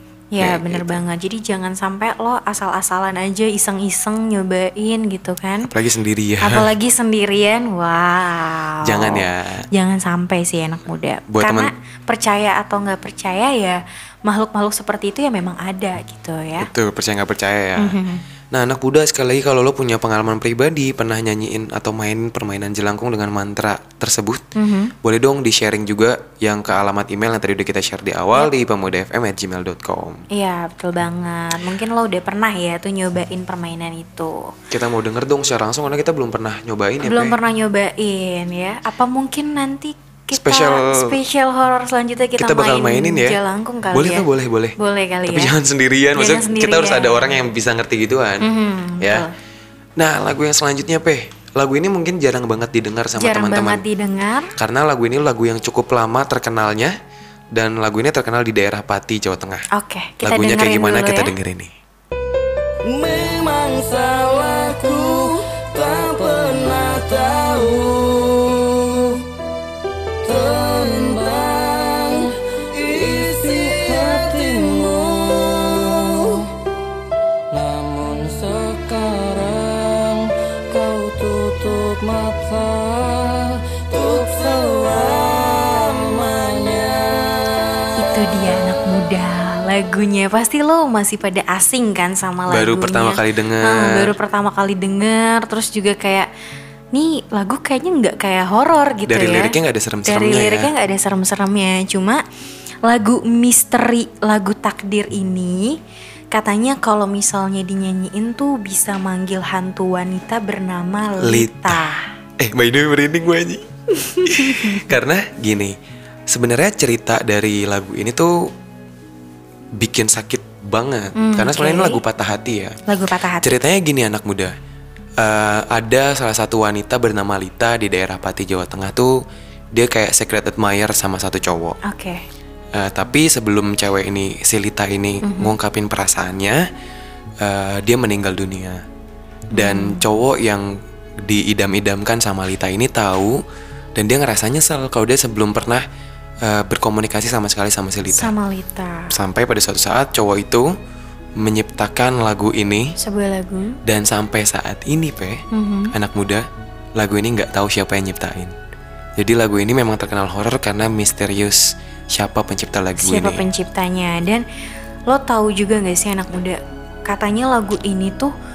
Ya, kayak bener banget. Jadi jangan sampai lo asal-asalan aja iseng-iseng nyobain gitu kan. Apalagi sendiri ya. Apalagi sendirian, wow. Jangan ya. Jangan sampai sih anak muda. Buat Karena teman- percaya atau nggak percaya ya makhluk-makhluk seperti itu ya memang ada gitu ya. Mm-hmm. Betul, percaya nggak percaya ya. Nah anak muda sekali lagi kalau lo punya pengalaman pribadi pernah nyanyiin atau main permainan jelangkung dengan mantra tersebut, Mm-hmm. boleh dong di sharing juga yang ke alamat email yang tadi udah kita share di awal di pemudafm@gmail.com. Iya betul banget. Mungkin lo udah pernah ya tuh nyobain permainan itu. Kita mau denger dong secara langsung karena kita belum pernah nyobain ya. Belum Pe. pernah nyobain ya. Apa mungkin nanti kita Special- special horror selanjutnya kita, Kita bakal mainin ya. Jalangkung kali boleh ya. tuh, boleh, boleh. Boleh kali Tapi ya. jangan sendirian, Jangan maksudnya kita harus ada sendirian. orang yang bisa ngerti gituan. Mhm, ya. Nah lagu yang selanjutnya peh, lagu ini mungkin jarang banget didengar sama Jarang banget teman-teman. didengar. Karena lagu ini lagu yang cukup lama terkenalnya dan lagu ini terkenal di daerah Pati, Jawa Tengah. Oke, kita Lagunya kayak dengerin gimana dulu kita ya. dengerin nih. Memang salahku tak pernah tahu tentang isi hatimu Namun sekarang kau tutup mata untuk selamanya Itu dia anak muda lagunya pasti lo masih pada asing kan sama lagunya Baru pertama kali denger. Ah, baru pertama kali denger terus juga kayak nih lagu kayaknya nggak kayak horor gitu Dari ya liriknya nggak ada serem-seremnya dari ya. liriknya nggak ada serem-seremnya cuma lagu misteri lagu takdir ini katanya kalau misalnya dinyanyiin tuh bisa manggil hantu wanita bernama Lita. Eh, by the way merinding gue anjing. Karena gini, sebenarnya cerita dari lagu ini tuh bikin sakit banget. Hmm, Karena sebenarnya ini oke. lagu patah hati ya. lagu patah hati Ceritanya gini anak muda. Eh, ada salah satu wanita bernama Lita di daerah Pati Jawa Tengah tuh dia kayak secret admirer sama satu cowok. oke Eh, tapi sebelum cewek ini si Lita ini ngungkapin perasaannya, eh, dia meninggal dunia. Dan cowok yang diidam-idamkan sama Lita ini tahu dan dia ngerasa nyesel kalau dia sebelum pernah eh, berkomunikasi sama sekali sama si Lita. sama Lita Sampai pada suatu saat cowok itu menyiptakan lagu ini sebuah lagu dan sampai saat ini Pe, anak muda, lagu ini nggak tahu siapa yang nyiptain. Jadi lagu ini memang terkenal horor karena misterius siapa pencipta lagu siapa ini. penciptanya dan lo tahu juga nggak sih anak muda katanya lagu ini tuh